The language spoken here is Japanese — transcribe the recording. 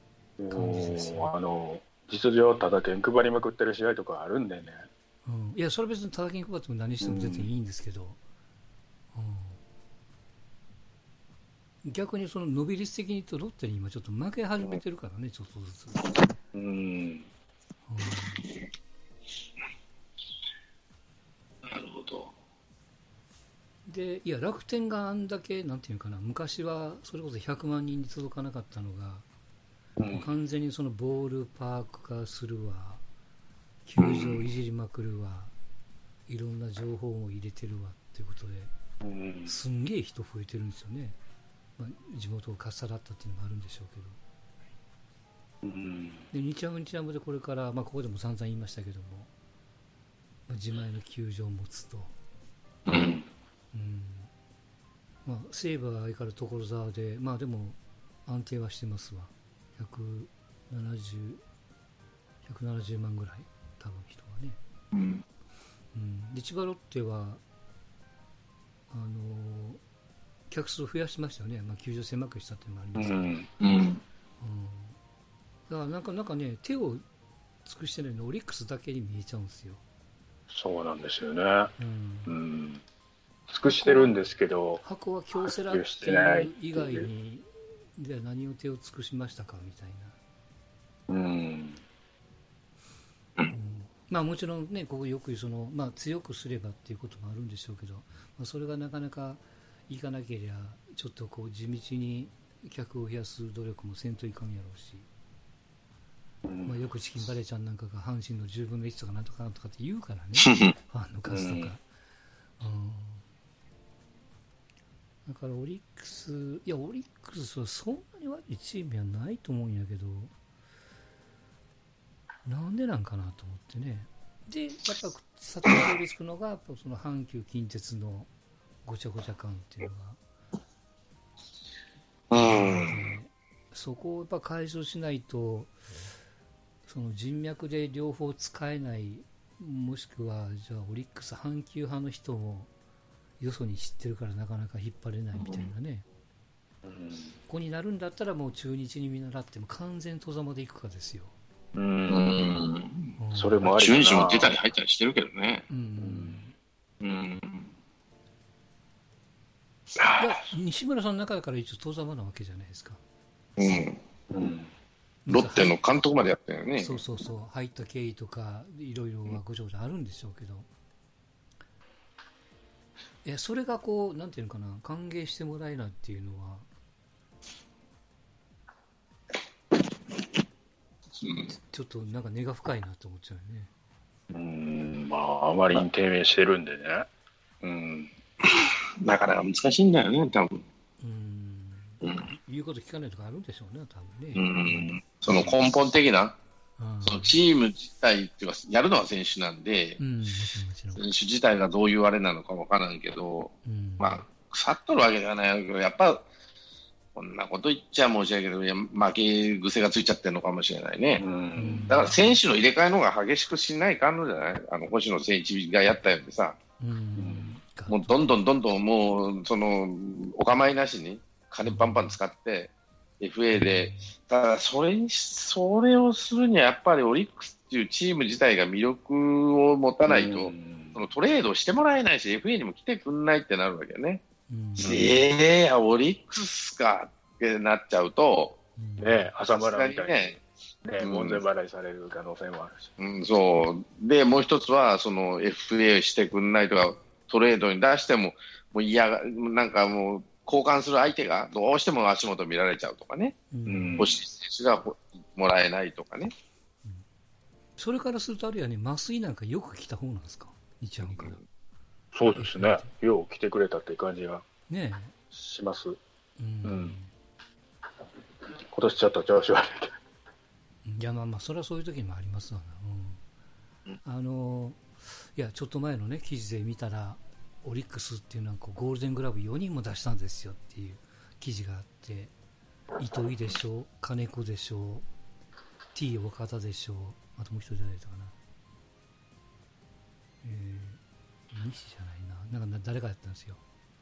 感じですねもうあの実情、ただ券配りまくってる試合とかあるんでね、な、うん、いや、それは別に叩きに配っても何しても全然いいんですけど、うん逆にその伸び率的に言うと、ロッテに今、ちょっと負け始めてるからね、ちょっとずつ。うん、うんなるほど。でいや楽天があんだけ、なんていうかな、昔はそれこそ100万人に届かなかったのが、もう完全にそのボールパーク化するわ、球場いじりまくるわ、いろんな情報も入れてるわっていうことで、うん、すんげえ人増えてるんですよね、まあ、地元をかっさらったっていうのもあるんでしょうけど、うん、で日ハム日ハムでこれから、まあ、ここでも散々言いましたけども、まあ、自前の球場を持つと。うん。うんまあ、セーバーは相変わらず所沢で、まあでも安定はしてますわ。170、170万ぐらい、多分人はね。うん。うん、で、千葉ロッテは、あのー客数増やしましたよね。まあ、球場狭くしたっていうのもありうますけど、うんん、うん。だからなんか、なんかね、手を尽くしてないの、オリックスだけに見えちゃうんですよ。そうなんですよね、うんうん、尽くしてるんですけど、箱は京セラっていう以外にで何を手を尽くしましたかみたいうん、な、うんまあもちろんねここよく言うその、まあ、強くすればっていうこともあるんでしょうけど、まあ、それがなかなかいかなければちょっとこう地道に客を増やす努力もせんといかんやろうし、うんまあ、よくチキンバレーちゃんなんかが阪神の10分の1とかなんとかなんとかって言うからねファンの数とか、うんだからオリックスいやオリックスはそんなに悪いチームやないと思うんやけどなんでなんかなと思ってねでやっぱ佐藤勝利つくのがやっぱその阪急近鉄のごちゃごちゃ感っていうのがうん。ねそこをやっぱ解消しないとその人脈で両方使えないもしくはじゃあオリックス阪急派の人もよそに知ってるからなかなか引っ張れないみたいなね、ここになるんだったらもう中日に見習っても完全戸ざまでいくかですよ、う。うんん。うんそれもありか中な日も出たり入ったりしてるけどね。うんうん。いや西村さんの中だから一応遠ざまなわけじゃないですかうん。うん。ロッテの監督までやったよね。そうそうそう入った経緯とかいろいろはごちゃごちゃあるんでしょうけど、いやそれがこうなんていうのかな歓迎してもらえないっていうのはうんちょっとなんか根が深いなと思っちゃうよねうん。まあ、あまりに低迷してるんでね。うん。なかなか難しいんだよね、多分。うんうん言うこと聞かないとかあるんでしょうね多分うね、ん。その根本的な、うんそのチーム自体っていうか、やるのは選手なんでう、ん、もちろんもちろん、選手自体がどういうあれなのかわからんけど、うんまあ、腐っとるわけではないけど、やっぱ、こんなこと言っちゃ申し訳ないけどいや、負け癖がついちゃってるのかもしれないねう。ん。だから選手の入れ替えの方が激しくしないかんのじゃないあの、星野誠一がやったようにさ、うんもうどんどんどんどんもう、その、お構いなしに金パンパン使って、FA で、ただそれに、それをするにはやっぱりオリックスっていうチーム自体が魅力を持たないと、そのトレードしてもらえないし、FA にも来てくんないってなるわけよね。うんええオリックスかってなっちゃうと、うんねえ、朝原みさたすがにいねにね、うん門前払いされる可能性もあるし。うん、そう。で、もう一つは、その FA してくんないとか、トレードに出しても、もう嫌が、なんかもう、交換する相手がどうしても足元見られちゃうとかね、うん欲しい選手がほもらえないとかね、それからするとあれやね麻酔なんかよく来た方なんですか日ハムからそうですね。よう来てくれたって感じがねします。えうん今年ちょっと調子悪いけど。いやまあまあそれはそういう時もありますわな、うんうんあのいやちょっと前のね記事で見たらオリックスっていうのはこうゴールデングラブ4人も出したんですよっていう記事があって糸井でしょう金子でしょう T 岡田でしょうあともう一人誰だったかなえー、西じゃないななんかな誰かやったんですよ